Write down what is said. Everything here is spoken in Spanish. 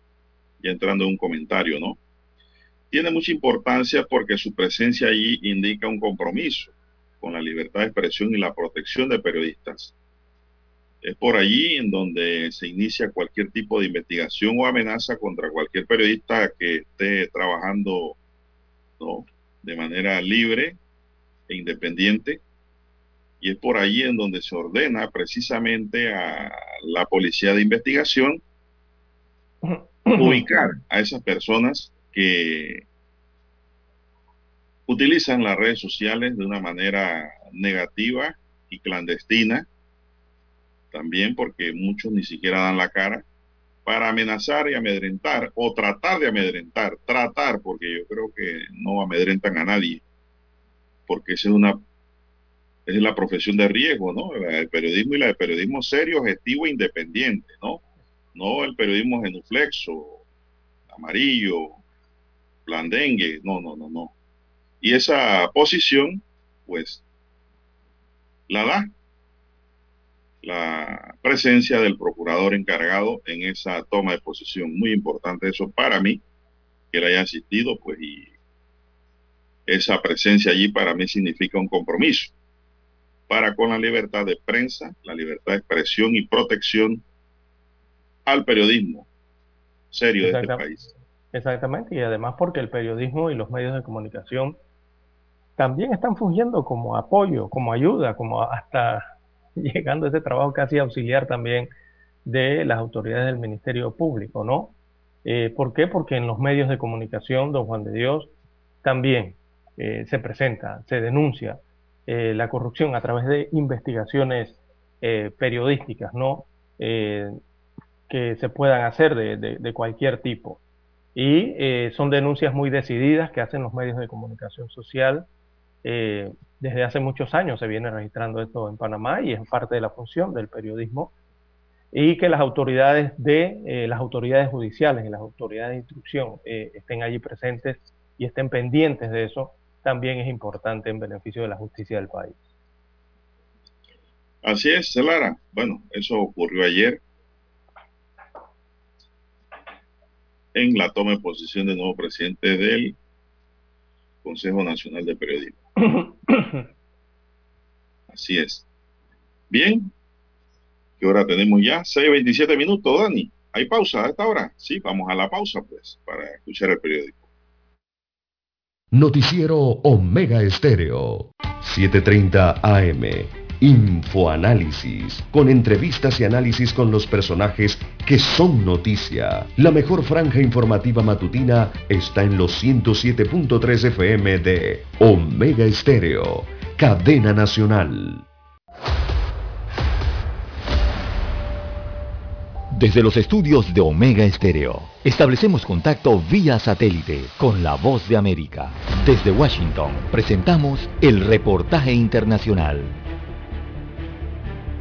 Ya entrando en un comentario, ¿no? Tiene mucha importancia porque su presencia allí indica un compromiso con la libertad de expresión y la protección de periodistas. Es por allí en donde se inicia cualquier tipo de investigación o amenaza contra cualquier periodista que esté trabajando ¿no? de manera libre e independiente. Y es por allí en donde se ordena precisamente a la policía de investigación ubicar a esas personas que utilizan las redes sociales de una manera negativa y clandestina, también porque muchos ni siquiera dan la cara, para amenazar y amedrentar, o tratar de amedrentar, tratar, porque yo creo que no amedrentan a nadie, porque esa es una es la profesión de riesgo, ¿no? El periodismo y la de periodismo serio, objetivo e independiente, ¿no? No el periodismo genuflexo, amarillo, blandengue, no, no, no, no. Y esa posición, pues, la da la presencia del procurador encargado en esa toma de posición. Muy importante eso para mí, que él haya asistido, pues, y esa presencia allí para mí significa un compromiso para con la libertad de prensa, la libertad de expresión y protección al periodismo serio de este país. Exactamente, y además porque el periodismo y los medios de comunicación también están fungiendo como apoyo, como ayuda, como hasta llegando a ese trabajo casi auxiliar también de las autoridades del Ministerio Público, ¿no? Eh, ¿Por qué? Porque en los medios de comunicación, don Juan de Dios, también eh, se presenta, se denuncia eh, la corrupción a través de investigaciones periodísticas, ¿no? que se puedan hacer de, de cualquier tipo. Y son denuncias muy decididas que hacen los medios de comunicación social, eh, desde hace muchos años se viene registrando esto en Panamá y es parte de la función del periodismo y que las autoridades de eh, las autoridades judiciales y las autoridades de instrucción eh, estén allí presentes y estén pendientes de eso también es importante en beneficio de la justicia del país. Así es, Lara. Bueno, eso ocurrió ayer en la toma de posición del nuevo presidente del Consejo Nacional de Periodismo. Así es. Bien. ¿Qué hora tenemos ya? 6.27 minutos, Dani. ¿Hay pausa a esta hora? Sí, vamos a la pausa, pues, para escuchar el periódico. Noticiero Omega Estéreo. 7.30 AM. Infoanálisis, con entrevistas y análisis con los personajes que son noticia. La mejor franja informativa matutina está en los 107.3 FM de Omega Estéreo, cadena nacional. Desde los estudios de Omega Estéreo, establecemos contacto vía satélite con la voz de América. Desde Washington, presentamos el reportaje internacional.